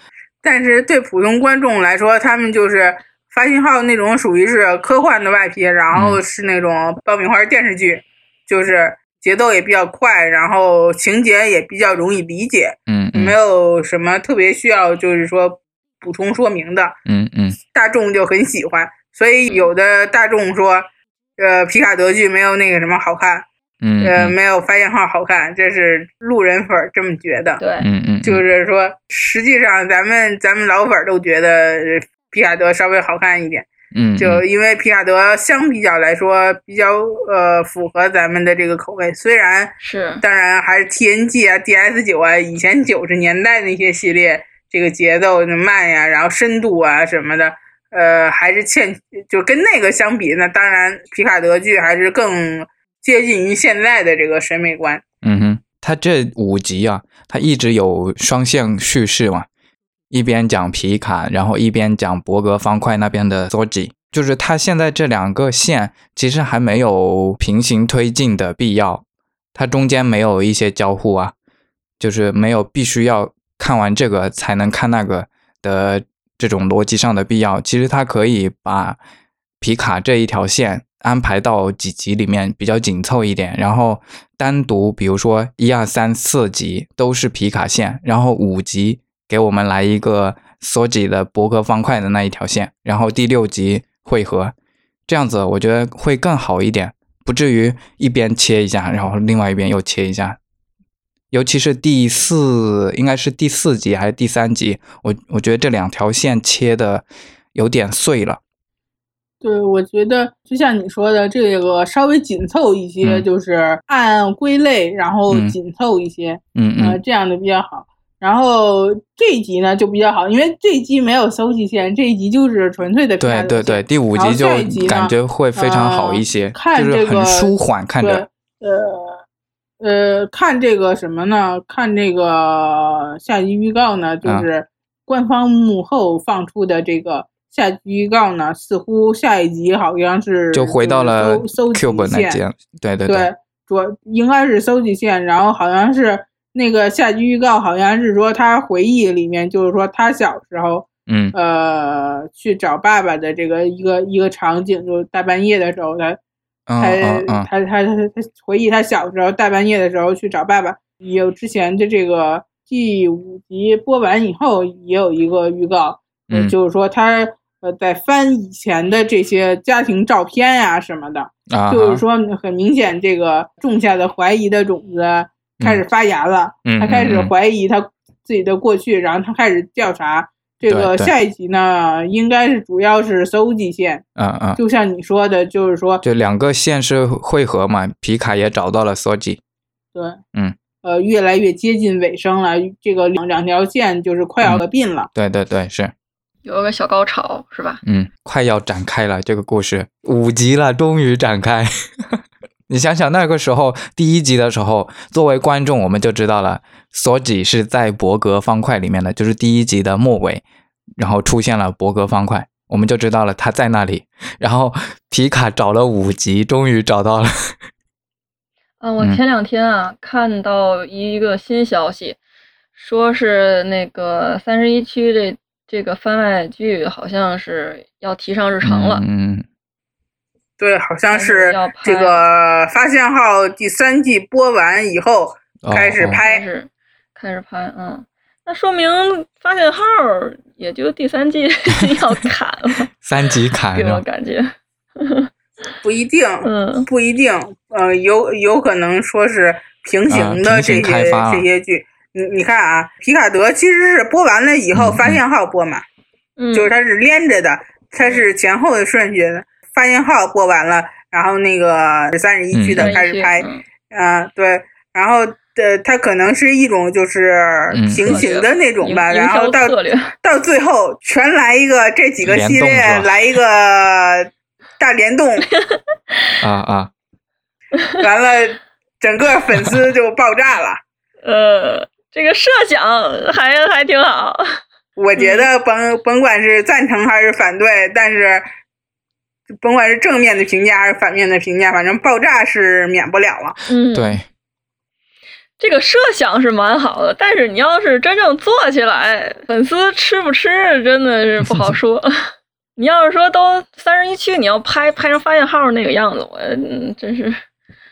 但是对普通观众来说，他们就是发信号那种属于是科幻的外皮，然后是那种爆米花电视剧，就是。节奏也比较快，然后情节也比较容易理解，嗯，没有什么特别需要就是说补充说明的，嗯嗯，大众就很喜欢，所以有的大众说，呃，皮卡德剧没有那个什么好看，嗯，呃，没有发现号好看，这是路人粉这么觉得，对，嗯嗯，就是说，实际上咱们咱们老粉都觉得皮卡德稍微好看一点。嗯，就因为皮卡德相比较来说比较呃符合咱们的这个口味，虽然是当然还是 TNG 啊、DS 九啊，以前九十年代那些系列，这个节奏慢呀，然后深度啊什么的，呃，还是欠，就跟那个相比，那当然皮卡德剧还是更接近于现在的这个审美观。嗯哼，他这五集啊，他一直有双向叙事嘛。一边讲皮卡，然后一边讲伯格方块那边的 Zoji，就是他现在这两个线其实还没有平行推进的必要，它中间没有一些交互啊，就是没有必须要看完这个才能看那个的这种逻辑上的必要。其实它可以把皮卡这一条线安排到几集里面比较紧凑一点，然后单独比如说一二三四集都是皮卡线，然后五集给我们来一个索吉的博格方块的那一条线，然后第六集汇合，这样子我觉得会更好一点，不至于一边切一下，然后另外一边又切一下。尤其是第四，应该是第四集还是第三集，我我觉得这两条线切的有点碎了。对，我觉得就像你说的，这个稍微紧凑一些，就是按归类，然后紧凑一些，嗯嗯，这样的比较好。然后这一集呢就比较好，因为这一集没有收集线，这一集就是纯粹的对对对，第五集就感觉会非常好一些，就是很舒缓，看着。呃呃，看这个什么呢？看这个下集预告呢，就是官方幕后放出的这个。下集预告呢，似乎下一集好像是就回到了搜集线，对对对，主应该是搜集线，然后好像是那个下集预告，好像是说他回忆里面，就是说他小时候，嗯。呃，去找爸爸的这个一个一个场景，就大半夜的时候，他他他他他他回忆他小时候大半夜的时候去找爸爸，有之前的这个第五集播完以后也有一个预告，嗯，就是说他。呃，在翻以前的这些家庭照片呀什么的，就是说很明显，这个种下的怀疑的种子开始发芽了。他开始怀疑他自己的过去，然后他开始调查。这个下一集呢，应该是主要是搜集线。嗯嗯，就像你说的，就是说，就两个线是汇合嘛，皮卡也找到了搜集。对，嗯，呃，越来越接近尾声了，这个两两条线就是快要合并了。对对对，是。有个小高潮是吧？嗯，快要展开了这个故事，五集了，终于展开。你想想那个时候，第一集的时候，作为观众我们就知道了，索吉是在伯格方块里面的，就是第一集的末尾，然后出现了伯格方块，我们就知道了他在那里。然后皮卡找了五集，终于找到了。啊，我前两天啊看到一个新消息，说是那个三十一区这。这个番外剧好像是要提上日程了，嗯，对，好像是这个《发现号》第三季播完以后开始拍，开始拍，嗯，那说明《发现号》也就第三季 要砍了，三集砍，给我感觉不一定，嗯，不一定，呃，有有可能说是平行的这些这些剧。你你看啊，皮卡德其实是播完了以后，发现号播嘛，就是它是连着的，它是前后的顺序。发现号播完了，然后那个三十一区的开始拍，嗯，对，然后的它可能是一种就是平行的那种吧，然后到 到最后全来一个这几个系列来一个大联动，啊啊，完了整个粉丝就爆炸了，呃。这个设想还还挺好，我觉得甭甭管是赞成还是反对，但是甭管是正面的评价还是反面的评价，反正爆炸是免不了了。嗯，对，这个设想是蛮好的，但是你要是真正做起来，粉丝吃不吃真的是不好 说。你要是说都三十一区，你要拍拍成发现号那个样子，我真是